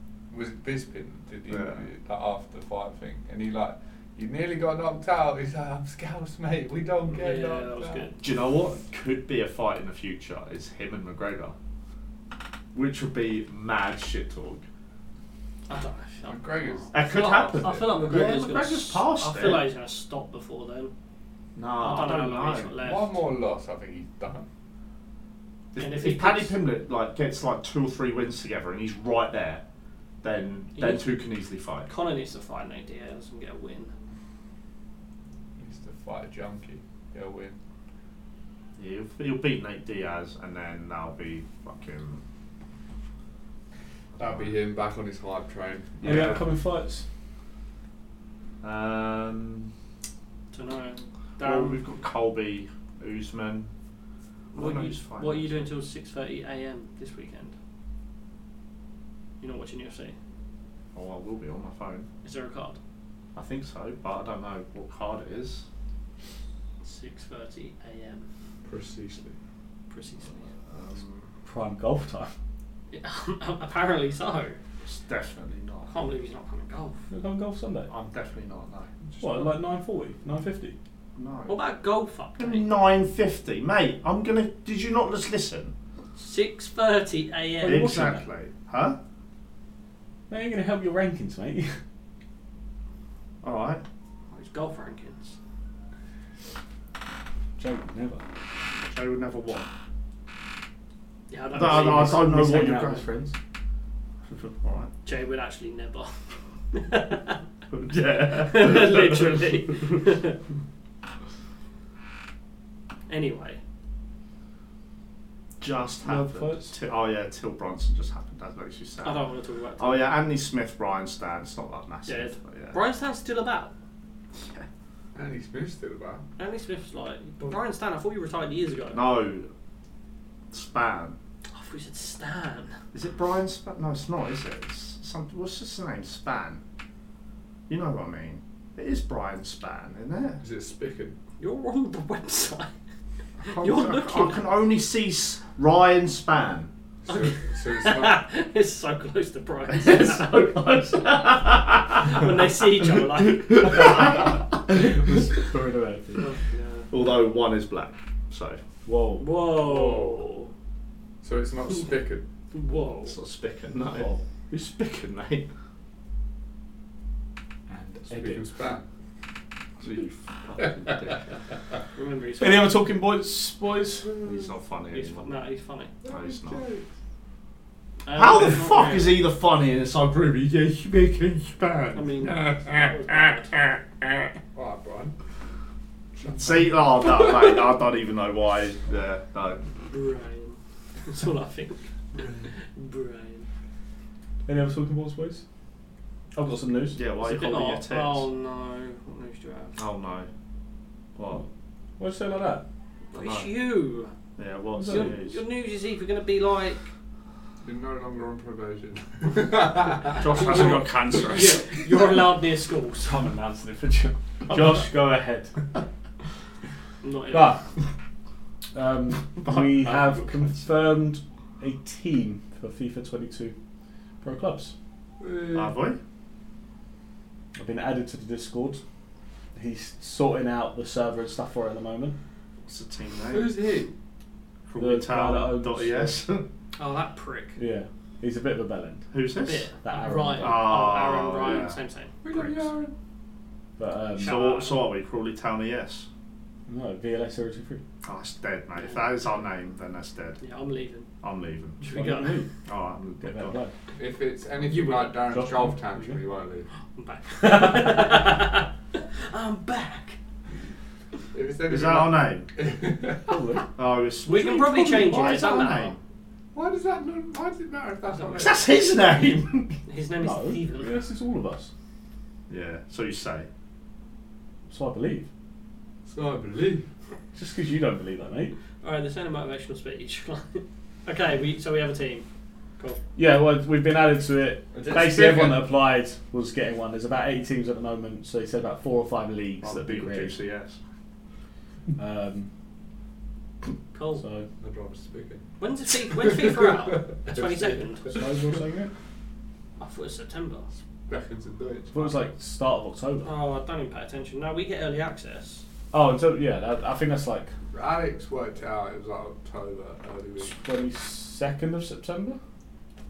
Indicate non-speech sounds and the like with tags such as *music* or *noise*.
was it Bispin did the Yeah. interview like, after the fight thing, and he like, you nearly got knocked out. He's like, I'm scouts, mate. We don't Yeah, get knocked that was out. good. Do you know what could be a fight in the future? Is him and McGregor, which would be mad shit talk. I don't know. McGregor's- That I feel could like- happen. I feel like Yeah, McGregor's, gonna McGregor's s- past I feel it. like he's going to stop before then. No, Ah, I don't know. He's got left. One more loss, I think he's done. If, And if if, he Paddy puts- Pimblett like gets like two or three wins together and he's right there, then He then needs- two can easily fight. Connor needs to fight Nate Diaz and get a win. He used to fight a junkie. He'll win. He'll, he'll beat Nate Diaz and then that'll be fucking. That'll be him back on his hype train. Any Yeah. upcoming fights? Um, Don't know. well, Darren, we've got Colby Usman. what, are No, you, it's fine. what are you doing till six thirty a.m. this weekend? You're not watching UFC. Oh, I will be on my phone. Is there a card? I think so, but I don't know what card it is. Six thirty a.m. Precisely. precisely. Um, Prime golf time. *laughs* Yeah, *laughs* apparently so. it's definitely I not. can't believe he's not coming golf. We're going golf Sunday. I'm definitely not. No. Just What, like not. 9.40, 9.50? What No. about golf update? Nine fifty, mate. I'm gonna. Did you not just listen? Six thirty a.m. Big- watching Exactly. Huh? That ain't going to help your rankings, mate. *laughs* All right. Oh, It's golf rankings. Joke, never. Jay would never won. Yeah, I No, don't no, see I this. don't know Miss what hanging you're out going. with *laughs* friends. *laughs* All right. Jay would *laughs* actually never. Yeah. *laughs* Literally. anyway, *laughs* just No happened. votes. Ti- oh yeah, Till Bronson just happened. That makes you sad. I don't want to talk about. Oh yeah, Anthony Smith, Brian Stan. It's not that Dead. massive. but Yeah. Brian Stan's still about. Yeah. And he's been still about. Anthony Smith's like Brian Stan. I thought you retired years ago. No. Span. I thought you said Stan. Is it Brian Span? No, it's not. Is it? It's some. What's his name? Span. You know what I mean. It is Brian Span, isn't it? Is it Spicken? You're on the website. I can't- You're I- looking. I can only see S- Ryan Span. So, so it's not. *laughs* it's so close to Brian. Stan. It's so close. *laughs* when they see each *laughs* other, like. oh, Although one is black, so Whoa. Whoa. So it's not Spicken. Whoa. it's not Spicken. No, Whoa. who's Spicken, mate? And Spicken Span. So you fucking dick. Remember, he's Any other talking points, boys? He's not funny He's, fu- anymore. no, he's funny. No, he's not. Um, How the it's not fuck really- is he the funniest? I'm really just making span. I mean, that was bad. Alright, Brian. see, oh no, mate, I don't even know why. Yeah, no. Brian. That's all I think. Brian. Any other talking points, boys? I've got some news. Yeah, why are you It's a bit holding your odd. tits? Oh no. What news do you have? Oh, no. What? Why'd you say like that? But no. it's you. Yeah, what's Your- the Your, news? your news is either going to be like. You're no longer on probation. Josh hasn't got cancer. *laughs* Yeah, you're allowed near schools. I'm announcing it for Josh. Josh, go ahead. I'm not in. Ah. But *laughs* um, we have confirmed a team for FIFA 22 Pro Clubs. Have we? I've been added to the Discord. He's sorting out the server and stuff for it at the moment. What's the team Who's name? he? The guy that owns- Probablytown.es. Oh, that prick. Yeah, he's a bit of a bellend. *laughs* Who's A this? bit. That Aaron. Ryan. Oh, Aaron Ryan. yeah. Same, same. We love you, Aaron. But um, Shut- So, what- so are we? Probably Town ES. no, VLS 023. Oh, that's dead, mate. If that is our name, then that's dead. Yeah, I'm leaving. I'm leaving. Should we go? I'm Oh, I'm Get gone. that bloke. *laughs* If it's anything like Darren's Josh. golf tantrum, he won't leave. back. *laughs* I'm back. If it's Is anything that our name? *laughs* like- Probably. Oh, it's, We can probably change it. Why It's is that on our that name? Why does that? not- Why does it matter if that's not Because it? that's his name. His name No, is Stephen. VLS is all of us. *laughs* yeah. So you say. So I believe. So I believe. Just because you don't believe that, mate. All right, the same motivational speech. *laughs* okay, we so we have a team. Cool. Yeah, well, we've been added to it. Is it Basically, Spigen? everyone that applied was getting one. There's about eight teams at the moment, so he said about four or five leagues Oh, that be big created. juicy yes. Um, Cool. so, The drum's speaking. When's the FIFA, when's *laughs* FIFA out? The twenty second. so I was all saying it. I thought it was September. Back into Deutsch. I thought it was like start of October. Oh, I don't even pay attention. No, we get early access. Oh, until yeah, that, I think that's like Alex worked out it was like October early week. 22nd of September.